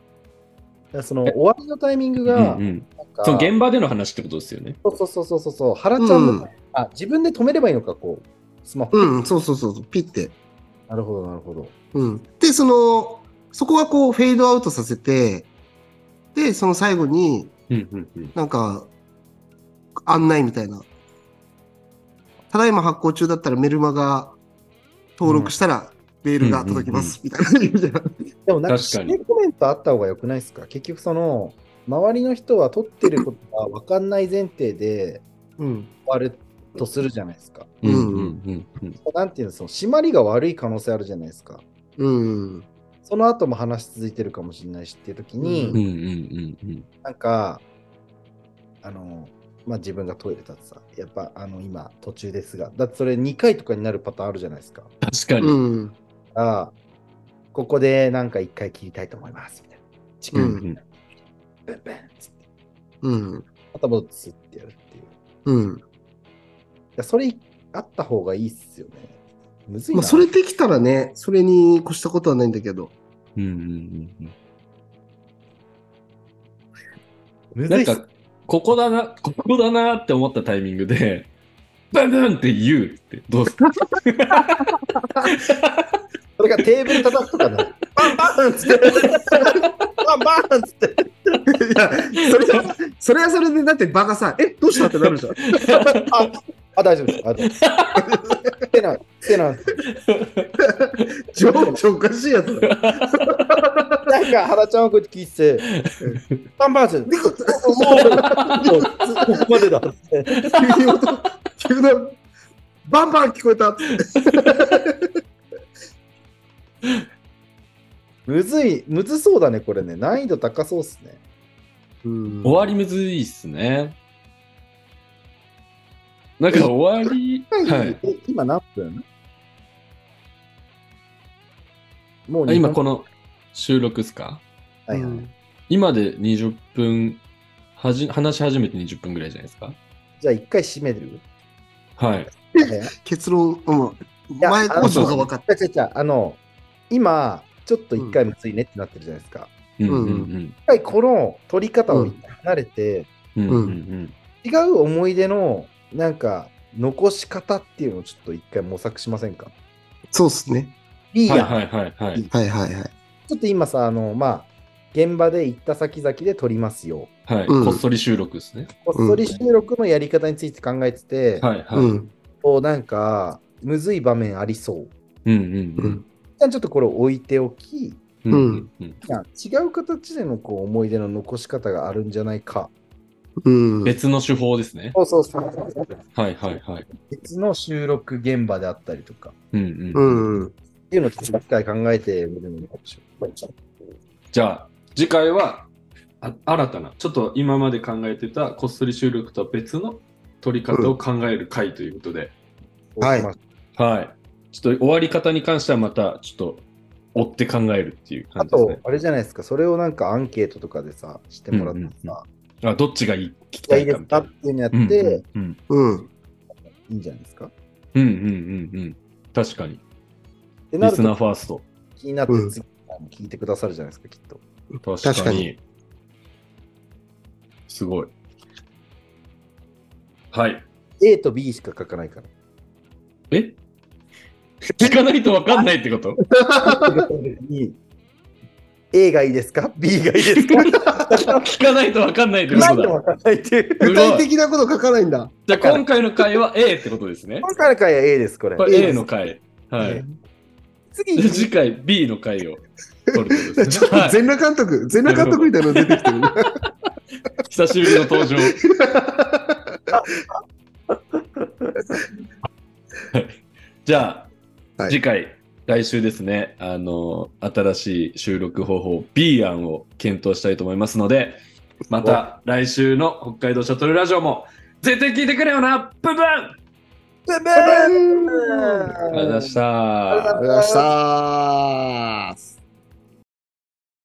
らその終わりのタイミングうが、んうん、なんかその現場での話ってことですよね。そうそうそうそうそう、原ちゃんうの、ん、あ、自分で止めればいいのか、こう、スマホ。うん、そうそうそうそう、ピッて。なるほど、なるほど。うん。で、その、そこはこうフェードアウトさせて、で、その最後にうんうんうん、なんか案内みたいな。ただいま発行中だったらメルマが登録したらメールが届きます、みたいな言うじゃん。でもなんか、確か締にめコメントあった方が良くないですか結局その、周りの人は撮ってることが分かんない前提でうん。終わるとするじゃないですか。ううんんうんうんなんていうの、その締まりが悪い可能性あるじゃないですか。うん。その後も話し続いてるかもしれないしっていう時に、うんうんうんうんうんなんか、あの、まあ、自分がトイレ立ってさ、やっぱあの今途中ですが、だってそれ2回とかになるパターンあるじゃないですか。確かに、うん。あここでなんか1回切りたいと思います、みたいな。チクうン、んブンブンっつって、うん。また戻ってスッてやるっていう。いうん。やそれあった方がいいっすよね。むずいまな。あ、それできたらね、それに越したことはないんだけど。うんうんうんうんむず ないんっすかここだなここだなって思ったタイミングで バンバンって言うってど うすかそれがテーブル叩くとかな。バン バンっつって。バンバンっつって。いや、それは、それはそれで、だってバカさ、え、どうしたってなるじゃん。ああ、大丈夫です。あ大丈夫ですてな、てな、情緒おかしいやつだ。なんか、原ちゃんはこうやって聞いてて、パンパンする。でこもう、ここまでだ。急に音、急な、バンバン聞こえた。むずい、むずそうだね、これね。難易度高そうっすね。終終わりむずいっすね。なんか終わ り、はい。え今何分もうあ今この、の収録っすかはいはい今で20分はじ、話し始めて20分ぐらいじゃないですか。じゃあ一回閉めるはい。早い結論、うん。や前工場が分かっ違う違う違うあの、今、ちょっと一回むずいねってなってるじゃないですか。うんううんんうん。一回この取り方を一回離れて、うんうんうん。違う思い出の、なんか、残し方っていうのをちょっと一回模索しませんかた。そうっすね。いいやはんいはいはいはい。はいはいはい。ちょっと今さ、あの、まあ、現場で行った先々で撮りますよ。はい。うんこっそり収録ですね。こっそり収録のやり方について考えてて、はいはい。ううんん。こうなんか、むずい場面ありそう。うんうんうん。一旦ちょっとこれを置いておき、うんうんうん違う形でのこう思い出の残し方があるんじゃないか。うん。別の手法ですね。そうそうそう。はいはいはい。別の収録現場であったりとか。うんううん。ん。っていうのをちょっと一回考えてみるのもいいかもしれない。じゃあ、次回は、あ新たな、ちょっと今まで考えてたこっそり収録とは別の取り方を考える回ということで、はいそうしますはい。ちょっと終わり方に関してはまた、ちょっと追って考えるっていうあ感じですとね、。あれじゃないですか、それをなんかアンケートとかでさ、してもらってさ、うんうんあどっちがいい聞き期た待いでかすみたかいっな。ていうのやっうんて、うんうん。いいんじゃないですか。っうんうんうんうんうん。確かに。てなリるスナーとファースト。気になってうん次も聞いてくださるじゃないですか、きっと。確かかにに。すごい。はい。 A と B しか書かない から。え聞かないと分かんないってこと A がいいですか ?B がいいです か聞かないと分かんないってこなんとでだ。わかん ないっていう。す具ご体い。的なこと書かないんだ。じゃあ今回の回は A ってことですね。今回の回は A です、これ。これ A の回。はえい。次、で 次回 B の回を取るってことですちょねっ。とはい全裸監督、全裸監督みたいなの出てき てるね。久しぶりの登場。じゃあ、はい次回、来週ですね、あの、新しい収録方法 B 案を検討したいと思いますので、また来週の北海道シャトルラジオも、絶対聞いてくれよなブンブンあブンブンありがとうりがとうございました。ございました。